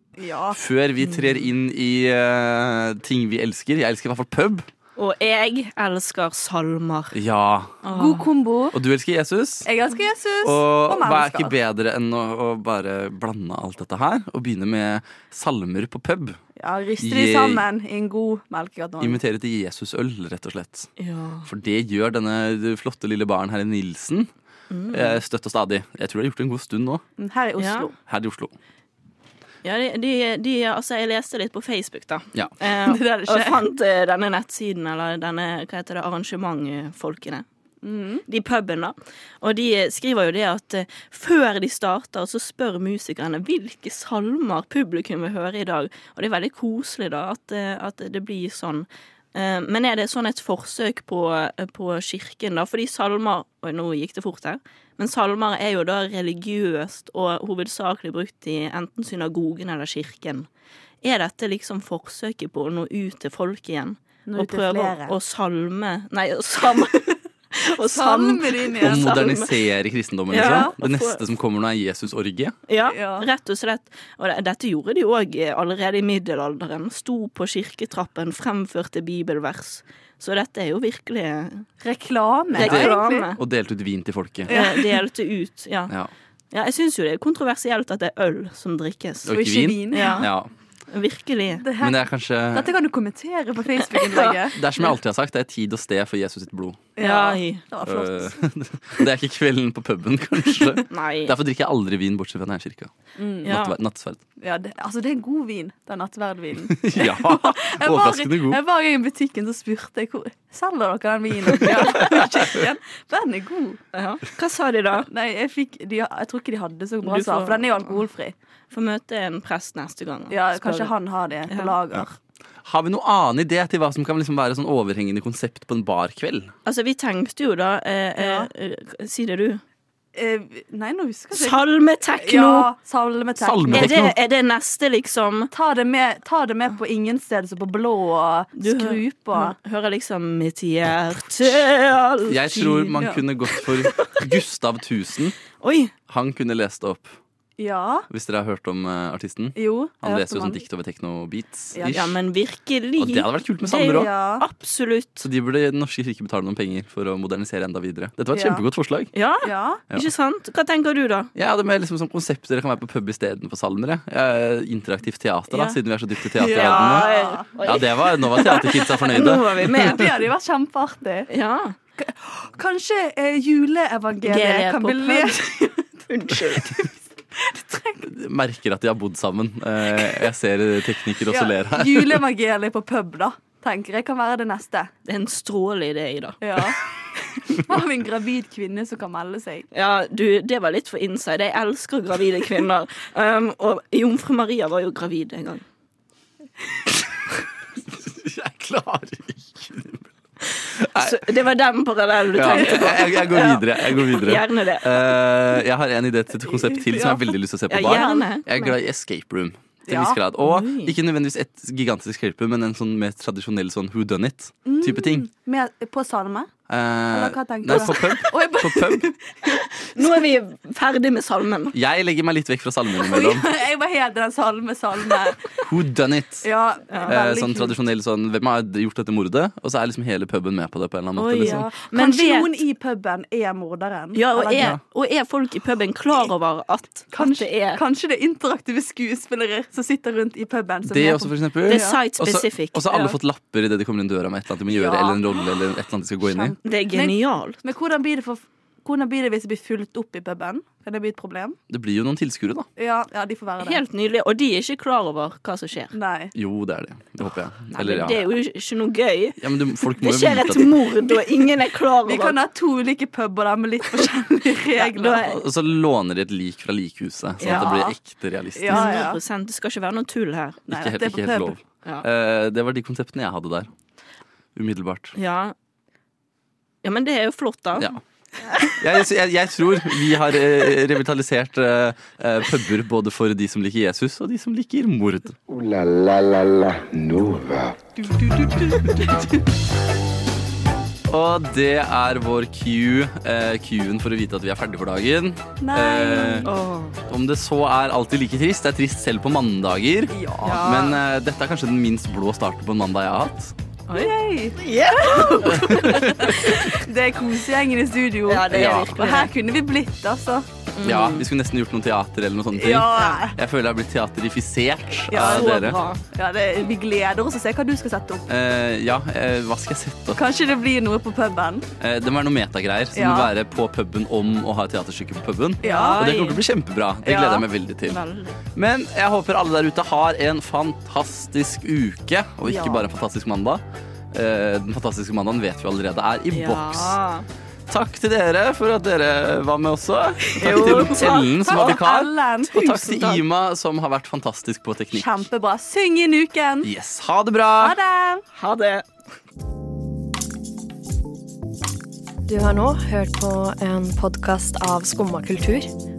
Før vi trer inn i eh, ting vi elsker. Jeg elsker i hvert fall pub. Og jeg elsker salmer. Ja. God kombo. Og du elsker Jesus. Jeg elsker Jesus. Og hva er mennesker. ikke bedre enn å, å bare blande alt dette her og begynne med salmer på pub? Ja, rister de Je- sammen i en god melkekartong. Invitere til Jesusøl, rett og slett. Ja. For det gjør denne flotte lille baren her i Nilsen Mm. eh, støtt og stadig. Jeg tror de har gjort det en god stund nå. Her i Oslo. Her i Oslo. Ja, de, de, de, altså jeg leste litt på Facebook, da. Ja. Eh, Det der det og skjer. fant eh, denne nettsiden, eller denne hva heter det, arrangementfolkene. De puben, da. Og de eh, skriver jo det at eh, før de starter, så spør musikerne hvilke salmer publikum vil høre i dag. Og det er veldig koselig, da, at, eh, at det blir sånn. Eh, Men er det sånn et forsøk på, eh, på kirken, da? Fordi salmer Oi, nå gikk det fort her. Men salmer er jo da religiøst og hovedsakelig brukt i enten synagogen eller kirken. Er dette liksom forsøket på å nå ut til folk igjen? Nå og ut til prøve flere. å salme Nei, å sam... å sam- Salme din Og salme. modernisere kristendommen, Ja. liksom. Det neste som kommer nå, er Jesusorgie. Ja, rett og slett. Og det- dette gjorde de òg allerede i middelalderen. Sto på kirketrappen, fremførte bibelvers. Så dette er jo virkelig Reklame. Og del- Reklame. Og delte ut vin til folket. Eh, Delte ut, ja. Ja. ja jeg syns jo det er kontroversielt at det er øl som drikkes. Og ikke vin. Ja. Ja. Virkelig. Men det er kanskje Dette kan du kommentere på Facebook-innlegget. Det er som jeg alltid har sagt, det er tid og sted for Jesus sitt blod. Ja, Øh. det var flott. Eh, det er ikke kvelden på puben, kanskje. Nei. Derfor drikker jeg aldri vin, bortsett fra når jeg er i kirka. Mm. Nattver- Nattsverd. Ja, det, altså det er en god vin, den nattverdvinen. Ja, Jeg var, overraskende i- god. jeg var i butikken, så spurte jeg hvor selger dere den vinen. Ja, i kirken? Den er god. Hva sa de da? Nei, jeg, fikk, de, jeg tror ikke de hadde så bra Du svar, får- for den er jo alkoholfri. Får møte en prest neste gang. Ja, Spør kanskje du. han har det på lager. Har vi noen annen idé til hva som kan liksom være sånn overhengende konsept på en barkveld? Altså, vi tenkte jo da eh, eh, Si det, du. eh, Nei, nå husker jeg ikke. Salmetekno! Ja, salmetekno. Er, det, er det neste, liksom? Ta det med, ta det med på ingensteds og på blå og skrup og Hører liksom mitt hjerte alltid Jeg tror man Ja. kunne gått for Gustav Tusen. Oi. Han kunne lest det opp, Ja. hvis dere har hørt om eh, artisten. Jo, han jeg leser hørte om jo sånn han. dikt over techno-beats. Ja, ja, men virkelig. Og det hadde vært kult med Det- salmer også. ja. Absolutt. Så de burde Den norske kirke betale noen penger for å modernisere enda videre. Dette var et Ja. kjempegodt forslag. Ja. Ja. ikke sant? Hva tenker du, da? Jeg hadde med liksom sånn konsept dere kan være på pub istedenfor salmer. jeg. Eh, Interaktivt teater, da, Ja. siden vi er så dypt i teater. Ja. Ja, ja det var, nå var teaterkidsa fornøyde. Nå var vi med. Det hadde jo vært kjempeartig. K- Kanskje eh, juleevangeliet Geriet kan på bli pub. lest Unnskyld. Merker at de har bodd sammen. Eh, Jeg ser teknikker også ler her. Juleevangeliet på pub, da. Tenker jeg kan være det neste. Det er en strålende idé, Ida. Ja. Har vi en gravid kvinne som kan melde seg? Ja, du, det var litt for inside. Jeg elsker gravide kvinner. Um, og jomfru Maria var jo gravid en gang. Jeg klarer ikke Så det var den parallellen du Ja, jeg, tenkte på. jeg, jeg går videre. Jeg, går videre. Gjerne det. Eh, jeg har en idé til et konsept til som jeg har veldig lyst til å se på. Ja, bar. gjerne. Jeg er glad i escape room. Til en Ja. viss grad. Og ikke nødvendigvis et gigantisk escape room, men en sånn mer tradisjonell sånn who done it-type ting. Med, på salme? Eh, Eller hva tenker nei, du? på pub. På pub. Nå er vi ferdig med salmen. Jeg legger meg litt vekk fra salmen Oi, innimellom. jeg var helt i den salme, salme. Who done it? Ja, Eh, veldig sånn kult. tradisjonell sånn Hvem har gjort dette mordet? Og så er liksom hele puben med på det. på en eller annen måte Oi, ja. liksom. Men Kanskje vet- noen i puben er morderen? Ja, og Eller- er, og er folk i puben klar over at Kanskje, det er kanskje det er interaktive skuespillere som sitter rundt i puben. som Det er også, på- for eksempel. Det er site Og så- specific. Og så har alle Ja. fått lapper idet de kommer inn døra med et eller annet de må gjøre, Ja. eller en rolle, eller et eller annet de skal gå inn i. Det er genialt. Men, men hvordan, blir det for, hvordan blir det hvis det blir fulgt opp i puben? Kan det bli et problem? Det blir jo noen tilskuere, da. Ja, ja de får være det. Helt nydelig. Og de er ikke klar over hva som skjer. Nei. Jo, det er det. Det håper jeg. Eller, men det er ja. jo ikke ikke noe gøy. ja, men du, folk må Det jo skjer vite et at- mord, og ingen er klar over Vi kan ha to ulike puber der med litt forskjellige regler. Og så låner de et lik fra likhuset, sånn at det blir Ja. ekte realistisk. Ja, ja. 100 Det skal ikke være noe tull her. Ikke helt, ikke helt lov. Ja. Eh, det var de konseptene jeg hadde der. Umiddelbart. Ja. ja, men det er jo flott, da. Ja. Jeg, jeg, jeg tror vi har eh, revitalisert eh, eh, puber både for de som liker Jesus, og de som liker mord. Ooh la la la la Nova. Og det er vår cue. Eh, cuen for å vite at vi er ferdig for dagen. Nei. Eh, Om det så er alltid like trist. Det er trist selv på mandager. Ja. Men eh, dette er kanskje den minst blå starten på en mandag jeg har hatt. Yay. det er kosegjengen i studio. Ja, det er Ja. virkelig Og her kunne vi blitt, altså. Ja, Vi skulle nesten gjort noe teater eller noe sånt. Ja. Jeg føler jeg har blitt teaterifisert Ja, av så dere. bra. Ja, det, vi gleder oss til å se hva du skal sette opp. Eh, ja, eh, hva skal jeg sette opp? Kanskje det blir noe på puben. Eh, det må være noe metagreier. Som Ja. må være på puben om å ha et teaterstykke på puben. Ja. Og det kommer til å bli kjempebra. Det gleder jeg Ja. meg veldig til. Men jeg håper alle der ute har en fantastisk uke, og ikke Ja. bare en fantastisk mandag. Eh, Den fantastiske mandagen vet vi allerede er i boks. Takk til dere for at dere var med også. Takk Jo, til Ellen som var takk. vikar. Ellen, Og takk tusen til takk. Ima som har vært fantastisk på teknikk. Kjempebra. Syng inn uken. Yes, Ha det bra. Ha det. Ha det. Du har nå hørt på en podkast av Skumma kultur.